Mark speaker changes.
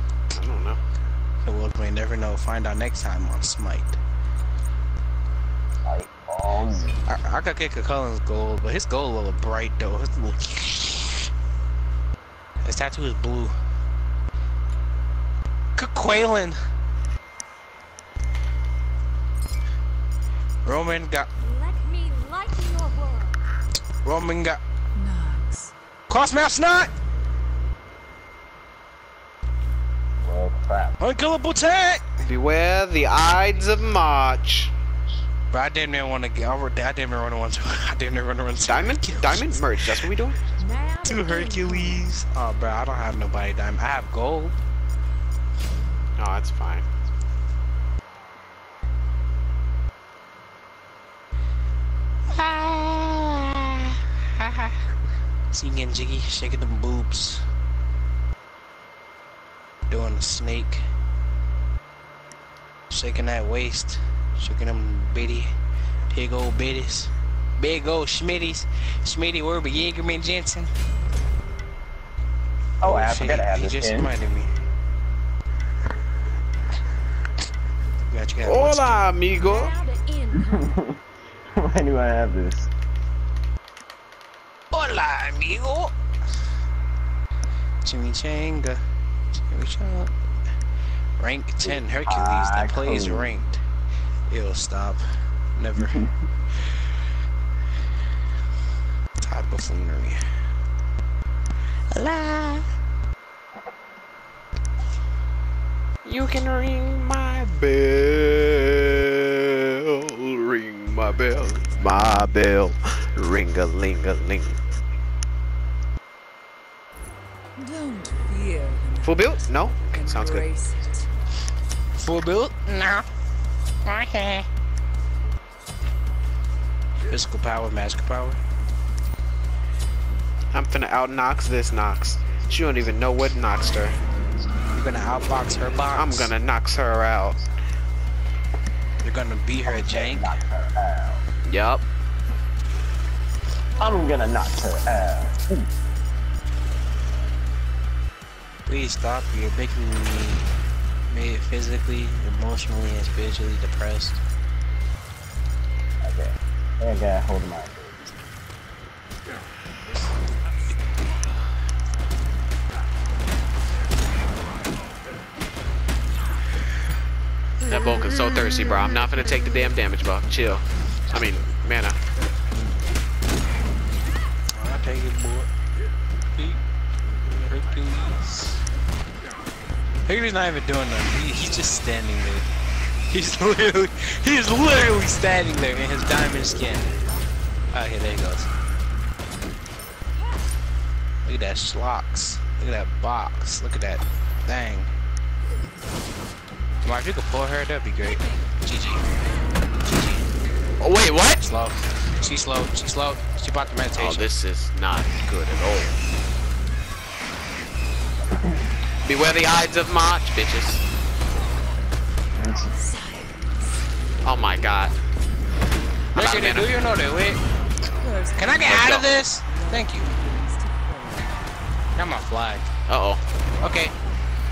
Speaker 1: I don't know.
Speaker 2: Well, we may never know. Find out next time on Smite.
Speaker 3: Like, all Z.
Speaker 2: I, I could get Cullen's gold, but his gold a little bright though. His, little... his tattoo is blue. Quaylen. Roman got
Speaker 4: Let me lighten your world.
Speaker 2: Roman got
Speaker 5: Nox.
Speaker 2: cross map snot.
Speaker 3: Well, crap.
Speaker 2: Unkillable tag.
Speaker 1: Beware the Ides of March.
Speaker 2: But I damn near want to get. I damn near want to want to. I damn near want to run.
Speaker 1: Diamond? Diamond merge. That's what we doing?
Speaker 2: Two Hercules. Oh, bro, I don't have nobody diamond. I have gold.
Speaker 1: No, that's fine.
Speaker 2: Singing Jiggy, shaking them boobs. Doing the snake. Shaking that waist. Shaking them bitty, big old bitties. Big old schmitties. Schmitty Werber Jaegerman Jensen.
Speaker 3: Oh, I
Speaker 2: shit,
Speaker 3: forgot to have
Speaker 2: he
Speaker 3: this
Speaker 2: just
Speaker 3: skin.
Speaker 2: reminded me. Got you, got.
Speaker 1: Hola, amigo.
Speaker 4: Now the end comes.
Speaker 3: Why do I have this?
Speaker 2: Hola, amigo. Chimichanga. Chimichanga. Rank 10 Hercules
Speaker 3: Ah,
Speaker 2: that plays
Speaker 3: cool.
Speaker 2: ranked. It'll stop. Never. Todd buffoonery. Hola.
Speaker 1: You can ring my bell. Ring my bell. My bell. Ring a ling a ling.
Speaker 5: Don't fear.
Speaker 1: Full build? No? Okay, sounds good.
Speaker 5: It.
Speaker 2: Full build? No. Okay. Physical power, magical power.
Speaker 1: I'm finna out Nox this Nox. She don't even know what Noxed her.
Speaker 2: You're gonna outbox her box.
Speaker 1: I'm gonna Nox her out.
Speaker 2: You're gonna beat her jank.
Speaker 3: Knock her out.
Speaker 1: Yup.
Speaker 3: I'm gonna knock her out. Ooh.
Speaker 2: Please stop. You're making me made physically, emotionally, and spiritually depressed.
Speaker 3: Okay. I gotta hold my.
Speaker 1: That Vulcan's so thirsty, bro. I'm not gonna take the damn damage, bro. Chill. I mean, mana.
Speaker 2: Hercules not even doing nothing. He, he's just standing there. He's literally, he's literally standing there in his diamond skin. Ah, okay, there he goes. Look at that schlocks. Look at that box. Look at that thing. Mark, if you could pull her, that'd be great. GG. GG.
Speaker 1: Oh, wait, what?
Speaker 2: Slow. She's slow. She's slow. She bought the oh, meditation.
Speaker 1: Oh, this is not good at all. Beware the Ides of March, bitches. Oh my god. I'm
Speaker 2: Look
Speaker 1: out
Speaker 2: at
Speaker 1: of
Speaker 2: it.
Speaker 1: mana.
Speaker 2: Do you know that? Wait. Can I get
Speaker 1: Let's
Speaker 2: out
Speaker 1: go.
Speaker 2: of this? Thank you. Got my flag.
Speaker 1: Uh-oh.
Speaker 2: Okay.